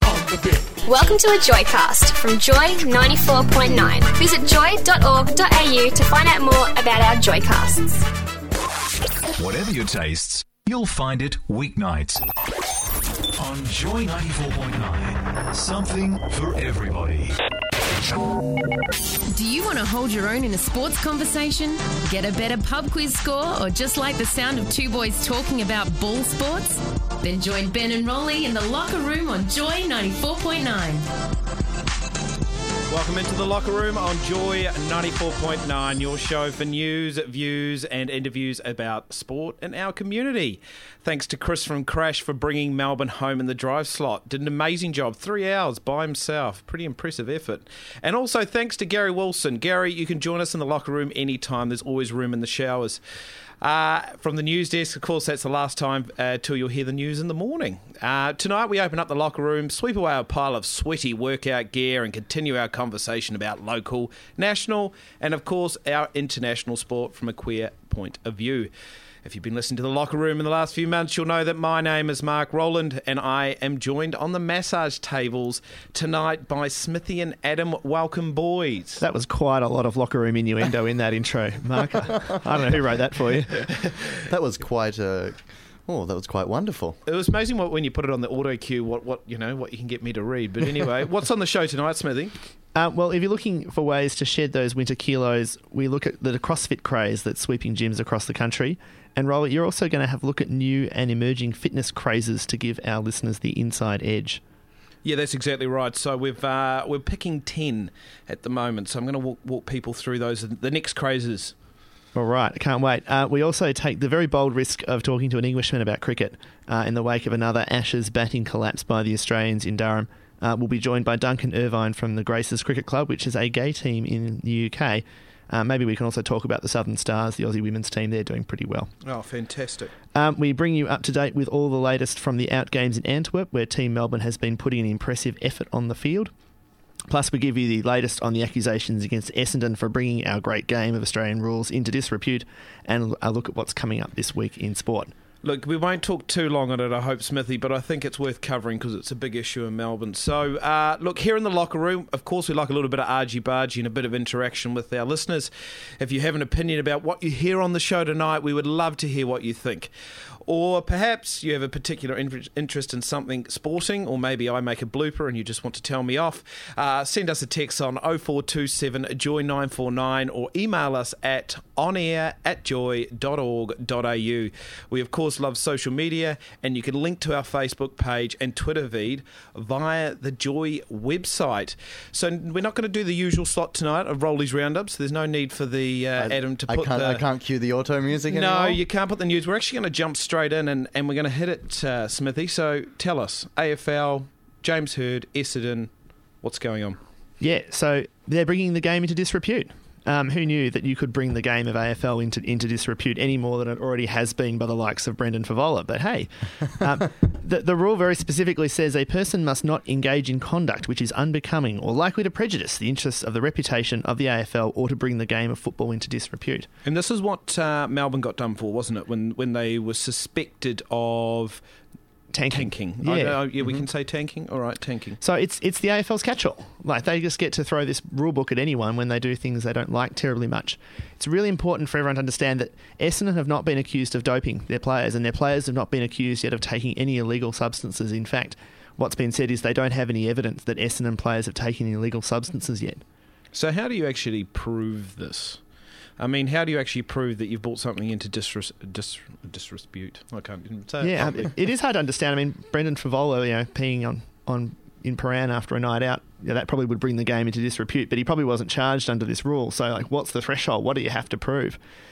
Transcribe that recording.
Welcome to a Joycast from Joy 94.9. Visit joy.org.au to find out more about our Joycasts. Whatever your tastes, you'll find it weeknights on Joy 94.9. Something for everybody. Do you want to hold your own in a sports conversation? Get a better pub quiz score or just like the sound of two boys talking about ball sports? Then join Ben and Rowly in the locker room on Joy 94.9. Welcome into the locker room on Joy 94.9, your show for news, views, and interviews about sport and our community. Thanks to Chris from Crash for bringing Melbourne home in the drive slot. Did an amazing job, three hours by himself. Pretty impressive effort. And also thanks to Gary Wilson. Gary, you can join us in the locker room anytime, there's always room in the showers. Uh, from the news desk, of course, that's the last time uh, till you'll hear the news in the morning. Uh, tonight, we open up the locker room, sweep away a pile of sweaty workout gear, and continue our conversation about local, national, and of course, our international sport from a queer point of view. If you've been listening to the locker room in the last few months, you'll know that my name is Mark Rowland, and I am joined on the massage tables tonight by Smiddy and Adam. Welcome, boys. That was quite a lot of locker room innuendo in that intro, Mark. I don't know who wrote that for you. That was quite a. Oh, that was quite wonderful. It was amazing what when you put it on the auto cue, what, what you know, what you can get me to read. But anyway, what's on the show tonight, Smiddy? Uh, well, if you're looking for ways to shed those winter kilos, we look at the CrossFit craze that's sweeping gyms across the country. And Roller, you're also going to have a look at new and emerging fitness crazes to give our listeners the inside edge. Yeah, that's exactly right. So we've uh, we're picking ten at the moment. So I'm going to walk, walk people through those the next crazes. All right, I can't wait. Uh, we also take the very bold risk of talking to an Englishman about cricket uh, in the wake of another Ashes batting collapse by the Australians in Durham. Uh, we'll be joined by Duncan Irvine from the Graces Cricket Club, which is a gay team in the UK. Uh, maybe we can also talk about the Southern Stars, the Aussie women's team. They're doing pretty well. Oh, fantastic! Um, we bring you up to date with all the latest from the Out Games in Antwerp, where Team Melbourne has been putting an impressive effort on the field. Plus, we give you the latest on the accusations against Essendon for bringing our great game of Australian rules into disrepute and a look at what's coming up this week in sport. Look, we won't talk too long on it, I hope, Smiddy, but I think it's worth covering because it's a big issue in Melbourne. So, uh, look, here in the locker room, of course, we like a little bit of argy bargy and a bit of interaction with our listeners. If you have an opinion about what you hear on the show tonight, we would love to hear what you think. Or perhaps you have a particular interest in something sporting, or maybe I make a blooper and you just want to tell me off. Uh, send us a text on 0427 Joy949 or email us at onair at joy.org.au. We, of course, love social media, and you can link to our Facebook page and Twitter feed via the Joy website. So we're not going to do the usual slot tonight of Rowly's Roundup, so there's no need for the uh, Adam to I put can't. the. I can't cue the auto music No, anymore. you can't put the news. We're actually going to jump straight in and, and we're going to hit it, uh, Smiddy. So tell us, AFL, James Hird, Essendon, what's going on? Yeah, so they're bringing the game into disrepute. Um, who knew that you could bring the game of AFL into into disrepute any more than it already has been by the likes of Brendan Fevola? But hey, um, the, the rule very specifically says a person must not engage in conduct which is unbecoming or likely to prejudice the interests of the reputation of the AFL or to bring the game of football into disrepute. And this is what uh, Melbourne got done for, wasn't it? When when they were suspected of Tanking. tanking. Yeah. I- uh, yeah, we can say tanking. All right, tanking. So it's it's the AFL's catch-all. Like they just get to throw this rule book at anyone when they do things they don't like terribly much. It's really important for everyone to understand that Essendon have not been accused of doping their players, and their players have not been accused yet of taking any illegal substances. In fact, what's been said is they don't have any evidence that Essendon players have taken illegal substances yet. So how do you actually prove this? I mean, how do you actually prove that you've brought something into disres- dis- disrepute? I can't even say Yeah, properly. um, it is hard to understand. I mean, Brendan Fevola, you know, peeing on on in Prahran after a night out, yeah, that probably would bring the game into disrepute. But he probably wasn't charged under this rule. So, like, what's the threshold? What do you have to prove?